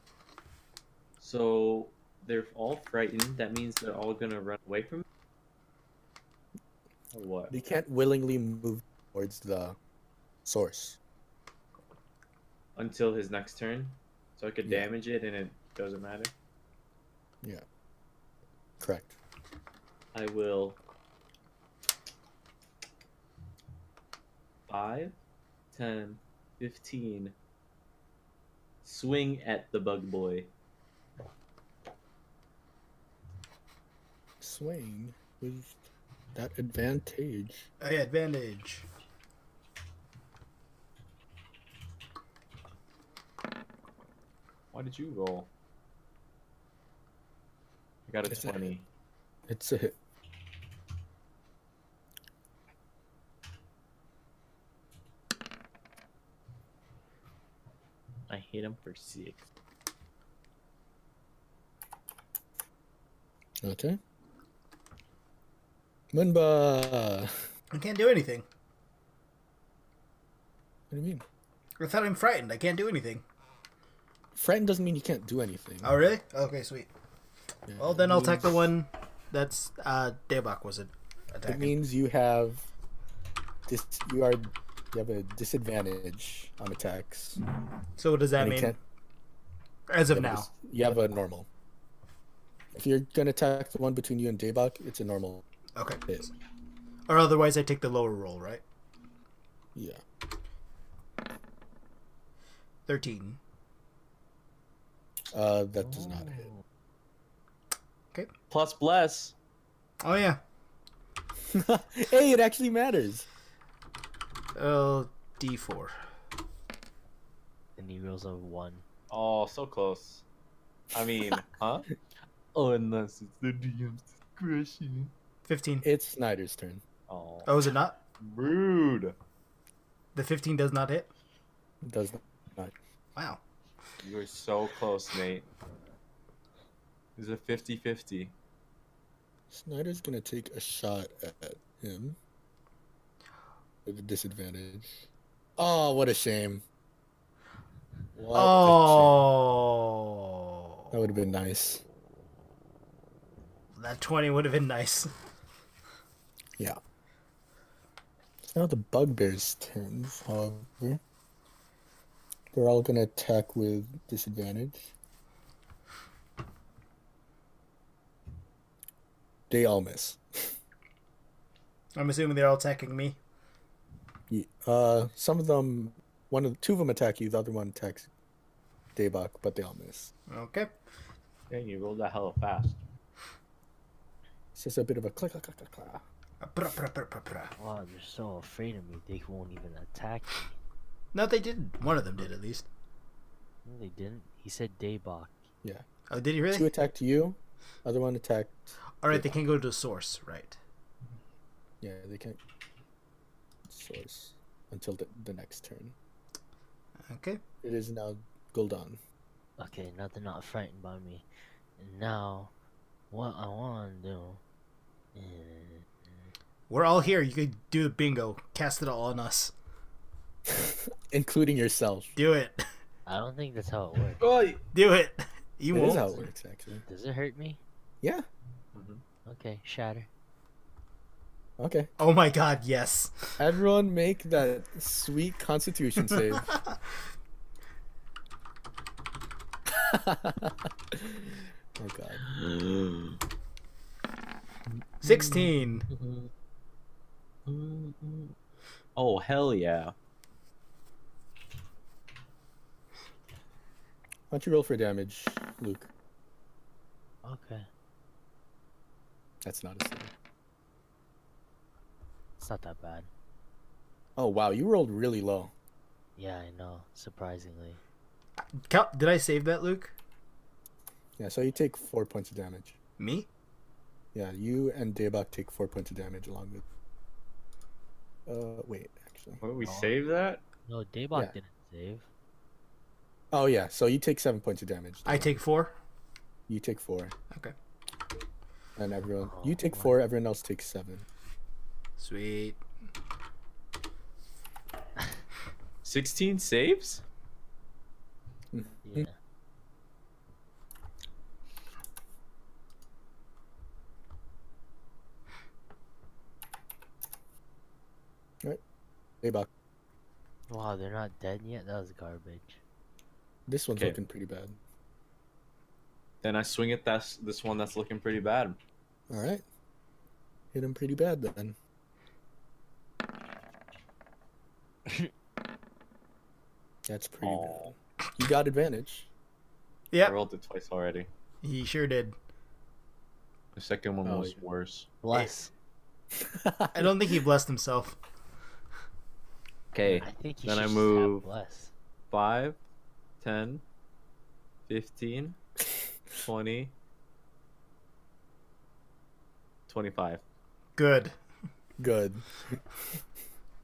So they're all frightened. That means they're all gonna run away from. me? Or what? They can't willingly move towards the source. Until his next turn, so I could Yeah. damage it, and it doesn't matter. Correct. I will. Five, ten, fifteen. Swing at the bug boy. Swing with that advantage. I advantage. Why did you roll? I got a Is it- 20. It's a hit. I hit him for 6. Okay. Moonba! What I can't do anything. do you mean? I thought I'm frightened. I can't do anything. Frightened doesn't mean you can't do anything. Oh really? Okay, sweet. Yeah, Well then it I'll take the means- one that's uh Daybok was it It attacking. means you have this. You are you have a disadvantage on attacks. so what does that and you mean? can't- As of you have a now. dis- you have a normal. If you're gonna attack the one between you and Daybok, it's a normal Okay. hit. Or otherwise I take the lower roll, right? Yeah. Thirteen. Uh, that does not hit. Plus bless. Oh yeah. hey, it actually matters. Oh D four. And he rolls a one. Oh, so close. I mean, huh? Oh, unless it's the DM's discretion. Fifteen. It's Snyder's turn. Oh, Oh, is it not? rude. The fifteen does not hit? It Does not. Wow. You were so close, Nate. It was a 50 50. Snyder's gonna take a shot at him with a disadvantage. Oh, what a shame. What a shame. oh That would have been nice. that twenty would have been nice. It's now the bugbear's turns, however. They're all gonna attack with disadvantage. They all miss. I'm assuming they're all attacking me. Ye- Uh, some of them, one of two of them attack you. The other one attacks Daybok, but they all miss. Okay. Dang, you rolled that hella fast. It's just a bit of a click, click, click, click, click. Pra, pra, pra, pra, pra. Wow, they're so afraid of me. They won't even attack me. No, they didn't. One of them did at least. No, they didn't. He said Daybok. Oh, did he Two really? attacked you, other one attacked. All right, they can go to source, right? Yeah, they can't source until the, the next turn. Okay. It is now Gul'dan. Okay, now they're not frightened by me. And now, what I want to do is. We're all here. You could do the bingo. Cast it all on us. Including yourself. Do it. I don't think that's how it works. Oi! Do it. You It is won't. how it works, actually. Does it hurt me? Yeah. Okay, shatter. Okay. Oh my god, yes. Everyone make that sweet constitution save. oh god. 16. Oh, hell yeah. Why don't you roll for damage, Luke? Okay. That's not a save. It's not that bad. Oh wow, you rolled really low. Yeah, I know. Surprisingly. Cal- Did I save that, Luke? Yeah, so you take four points of damage. Me? Yeah, you and Debak take four points of damage along with. Uh, wait, actually. What, we save that? No, Daybok Yeah. didn't save. Oh yeah, so you take seven points of damage. I take four. You take four, Okay. and everyone you Oh, take wow. four. Everyone else takes seven. Sweet. 16 saves? Yeah. Debak, Wow, they're not dead yet? That was garbage. this one's Okay. looking pretty bad. Then I swing at this, this one that's looking pretty bad. All right, hit him pretty bad then. That's pretty Oh, bad. You got advantage. I Yep, rolled it twice already. he sure did. The second one Oh, was yeah. worse. Bless. I don't think he blessed himself. Okay. I think he Then I should just have move- Bless. 5, 10, 15, 20, 25. Good. Good.